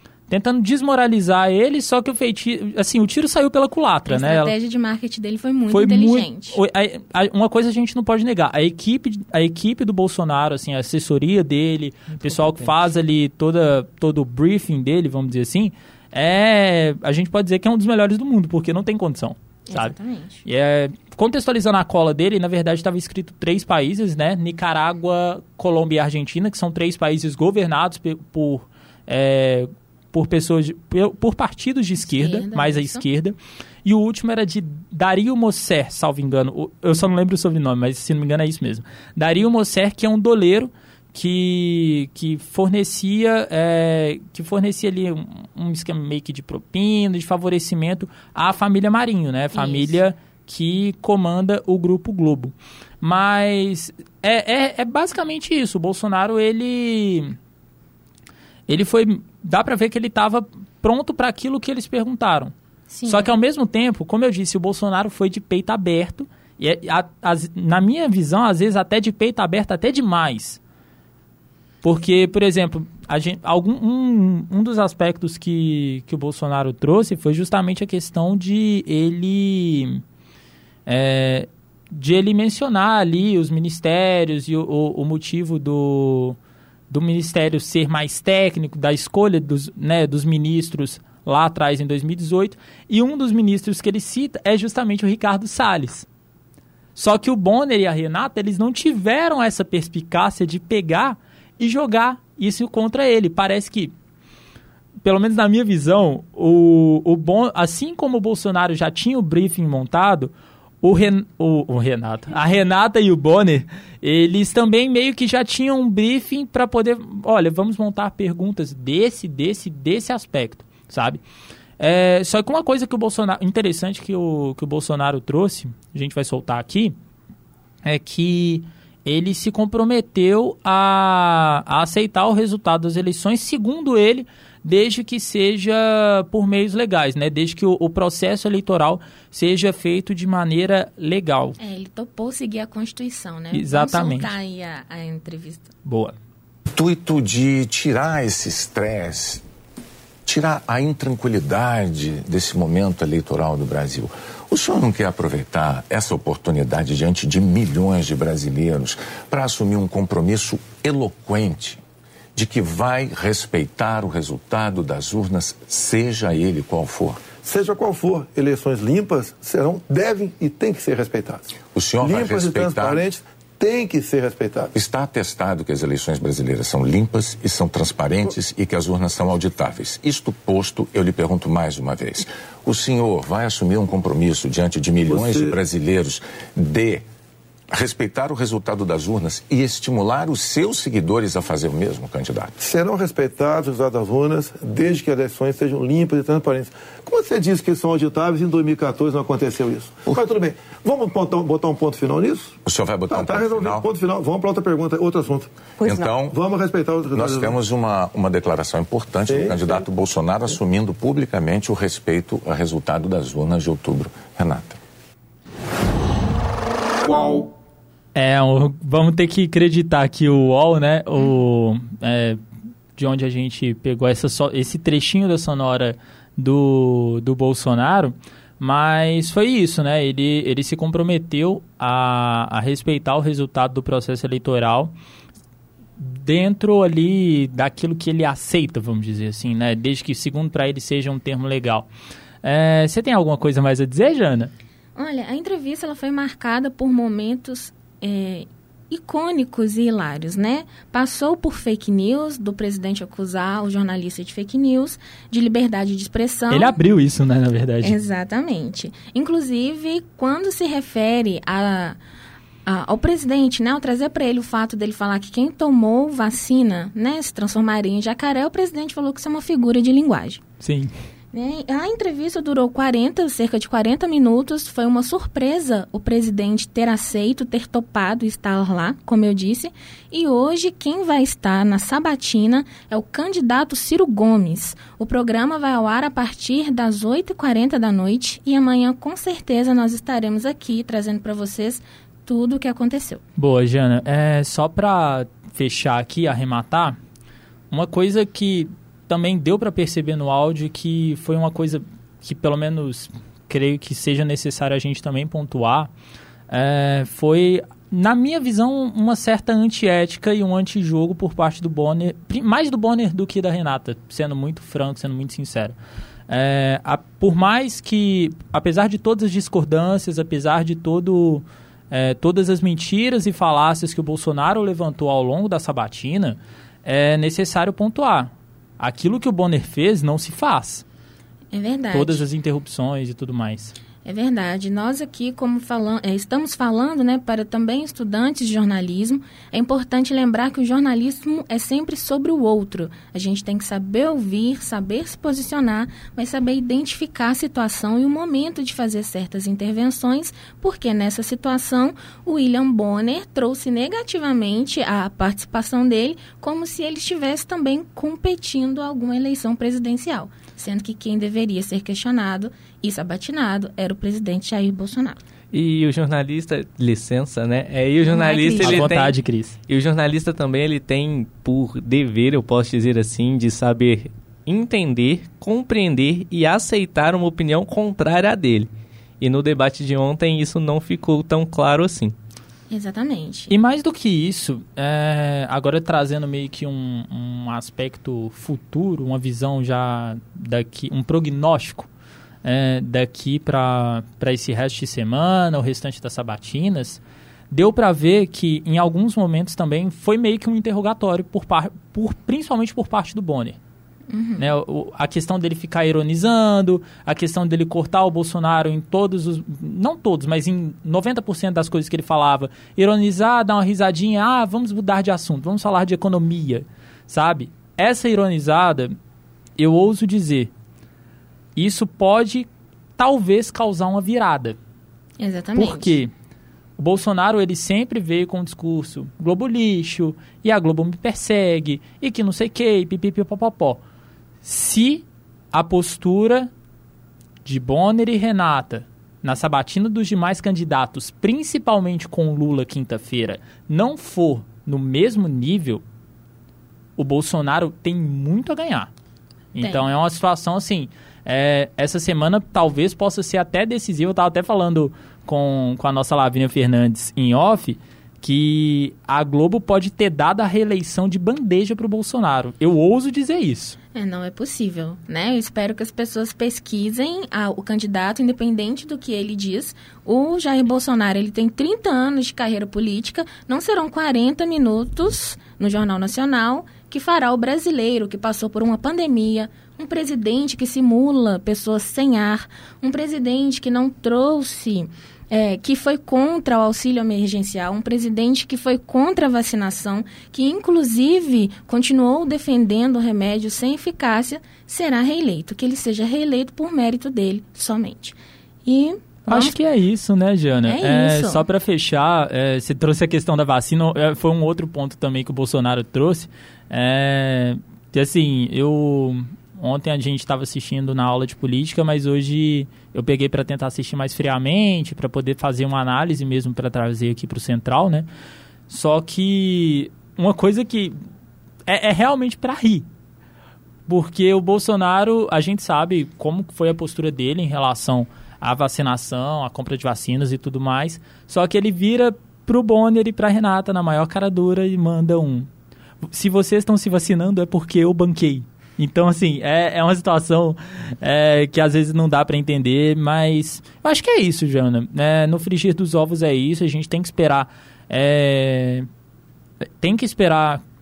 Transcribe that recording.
tentando desmoralizar ele, só que o feitiço, assim, o tiro saiu pela culatra, a né? A estratégia de marketing dele foi muito foi inteligente. Muito, uma coisa a gente não pode negar, a equipe, a equipe do Bolsonaro, assim, a assessoria dele, o pessoal que faz ali toda, todo o briefing dele, vamos dizer assim, é, a gente pode dizer que é um dos melhores do mundo, porque não tem condição. Sabe? Exatamente. E é, contextualizando a cola dele, na verdade estava escrito três países, né? Nicarágua, Colômbia e Argentina, que são três países governados por é, por pessoas de, por partidos de esquerda, esquerda mais à esquerda. E o último era de Dario Mosser, salvo engano. Eu só não lembro o sobrenome, mas se não me engano é isso mesmo. Dario Mosser, que é um doleiro que, que fornecia é, que fornecia ali um, um esquema meio que de propina, de favorecimento à família Marinho, né? Família isso. que comanda o Grupo Globo. Mas é, é, é basicamente isso. O Bolsonaro, ele ele foi. Dá para ver que ele estava pronto para aquilo que eles perguntaram. Sim. Só que ao mesmo tempo, como eu disse, o Bolsonaro foi de peito aberto. E é, a, a, na minha visão, às vezes até de peito aberto, até demais. Porque, por exemplo, gente, algum, um, um dos aspectos que, que o Bolsonaro trouxe foi justamente a questão de ele. É, de ele mencionar ali os ministérios e o, o, o motivo do, do ministério ser mais técnico, da escolha dos, né, dos ministros lá atrás em 2018, e um dos ministros que ele cita é justamente o Ricardo Salles. Só que o Bonner e a Renata, eles não tiveram essa perspicácia de pegar e jogar isso contra ele. Parece que, pelo menos na minha visão, o, o bon, assim como o Bolsonaro já tinha o briefing montado, o, Ren, o, o, Renato, a Renata e o Bonner, eles também meio que já tinham um briefing para poder, olha, vamos montar perguntas desse, desse, desse aspecto, sabe? É, só que uma coisa que o Bolsonaro, interessante que o, que o Bolsonaro trouxe, a gente vai soltar aqui, é que ele se comprometeu a, a aceitar o resultado das eleições, segundo ele, desde que seja por meios legais, né? Desde que o, o processo eleitoral seja feito de maneira legal. É, ele topou seguir a Constituição, né? Exatamente. Vamos aí a, a entrevista. Boa. O intuito de tirar esse estresse, tirar a intranquilidade desse momento eleitoral do Brasil. O senhor não quer aproveitar essa oportunidade diante de milhões de brasileiros para assumir um compromisso eloquente de que vai respeitar o resultado das urnas, seja ele qual for? Seja qual for, eleições limpas serão, devem e têm que ser respeitadas. O senhor limpas vai respeitar... e transparentes têm que ser respeitadas. Está atestado que as eleições brasileiras são limpas e são transparentes e que as urnas são auditáveis. Isto posto, eu lhe pergunto mais uma vez. O senhor vai assumir um compromisso diante de milhões Você... de brasileiros de respeitar o resultado das urnas e estimular os seus seguidores a fazer o mesmo, candidato? Serão respeitados os resultados das urnas desde que as eleições sejam limpas e transparentes. Como você disse que são auditáveis, em 2014 não aconteceu isso. Mas tudo bem. Vamos botar, botar um ponto final nisso? O senhor vai botar tá, um tá ponto resolvido. final? Ponto final. Vamos para outra pergunta, outro assunto. Pois então, não. vamos respeitar os Nós temos uma, uma declaração importante sim, do candidato sim. Bolsonaro assumindo publicamente o respeito ao resultado das urnas de outubro. Renata. Qual é, vamos ter que acreditar que o UOL, né, o, é, de onde a gente pegou essa, esse trechinho da sonora do, do Bolsonaro, mas foi isso, né, ele, ele se comprometeu a, a respeitar o resultado do processo eleitoral dentro ali daquilo que ele aceita, vamos dizer assim, né, desde que, segundo para ele, seja um termo legal. É, você tem alguma coisa mais a dizer, Jana? Olha, a entrevista ela foi marcada por momentos é, icônicos e hilários, né? Passou por fake news, do presidente acusar o jornalista de fake news, de liberdade de expressão. Ele abriu isso, né, na verdade. Exatamente. Inclusive, quando se refere a, a, ao presidente, né, ao trazer para ele o fato dele falar que quem tomou vacina, né, se transformaria em jacaré, o presidente falou que isso é uma figura de linguagem. Sim. A entrevista durou 40, cerca de 40 minutos. Foi uma surpresa o presidente ter aceito, ter topado estar lá, como eu disse. E hoje quem vai estar na sabatina é o candidato Ciro Gomes. O programa vai ao ar a partir das 8h40 da noite e amanhã com certeza nós estaremos aqui trazendo para vocês tudo o que aconteceu. Boa, Jana. É, só para fechar aqui, arrematar, uma coisa que também deu para perceber no áudio que foi uma coisa que pelo menos creio que seja necessário a gente também pontuar. É, foi, na minha visão, uma certa antiética e um antijogo por parte do Bonner, mais do Bonner do que da Renata, sendo muito franco, sendo muito sincero. É, a, por mais que, apesar de todas as discordâncias, apesar de todo, é, todas as mentiras e falácias que o Bolsonaro levantou ao longo da sabatina, é necessário pontuar aquilo que o Bonner fez não se faz. É verdade. Todas as interrupções e tudo mais. É verdade. Nós aqui, como falam, é, estamos falando né, para também estudantes de jornalismo, é importante lembrar que o jornalismo é sempre sobre o outro. A gente tem que saber ouvir, saber se posicionar, mas saber identificar a situação e o momento de fazer certas intervenções, porque nessa situação o William Bonner trouxe negativamente a participação dele, como se ele estivesse também competindo alguma eleição presidencial sendo que quem deveria ser questionado e sabatinado era o presidente Jair Bolsonaro. E o jornalista, licença, né? É, e o jornalista, ele tem... vontade, Cris. E o jornalista também, ele tem por dever, eu posso dizer assim, de saber entender, compreender e aceitar uma opinião contrária à dele. E no debate de ontem isso não ficou tão claro assim. Exatamente. E mais do que isso, é, agora trazendo meio que um, um aspecto futuro, uma visão já daqui, um prognóstico é, daqui para esse resto de semana, o restante das sabatinas, deu para ver que em alguns momentos também foi meio que um interrogatório, por, par, por principalmente por parte do Bonner. Uhum. Né, o, a questão dele ficar ironizando, a questão dele cortar o Bolsonaro em todos os. Não todos, mas em 90% das coisas que ele falava. Ironizar, dar uma risadinha, ah, vamos mudar de assunto, vamos falar de economia, sabe? Essa ironizada, eu ouso dizer, isso pode talvez causar uma virada. Exatamente. Por quê? O Bolsonaro ele sempre veio com o discurso Globo lixo, e a Globo me persegue, e que não sei o que, pipipipopopó. Se a postura de Bonner e Renata na sabatina dos demais candidatos, principalmente com Lula quinta-feira, não for no mesmo nível, o Bolsonaro tem muito a ganhar. Então tem. é uma situação assim. É, essa semana talvez possa ser até decisiva. Eu estava até falando com, com a nossa Lavínia Fernandes em off que a Globo pode ter dado a reeleição de bandeja para o Bolsonaro. Eu ouso dizer isso. É, não é possível, né? Eu espero que as pessoas pesquisem a, o candidato, independente do que ele diz. O Jair Bolsonaro, ele tem 30 anos de carreira política, não serão 40 minutos no Jornal Nacional que fará o brasileiro que passou por uma pandemia, um presidente que simula pessoas sem ar, um presidente que não trouxe é, que foi contra o auxílio emergencial, um presidente que foi contra a vacinação, que inclusive continuou defendendo o remédio sem eficácia, será reeleito. Que ele seja reeleito por mérito dele somente. E. Acho que é isso, né, Jana? É, é isso. Só para fechar, é, você trouxe a questão da vacina, é, foi um outro ponto também que o Bolsonaro trouxe. É, assim, eu Ontem a gente estava assistindo na aula de política, mas hoje eu peguei para tentar assistir mais friamente, para poder fazer uma análise mesmo para trazer aqui para o Central, né? Só que uma coisa que é, é realmente para rir. Porque o Bolsonaro, a gente sabe como foi a postura dele em relação à vacinação, à compra de vacinas e tudo mais. Só que ele vira pro Bonner e pra Renata na maior cara dura e manda um. Se vocês estão se vacinando é porque eu banquei. Então, assim, é, é uma situação é, que às vezes não dá para entender, mas eu acho que é isso, Jana. É, no frigir dos ovos é isso, a gente tem que esperar. É, tem que esperar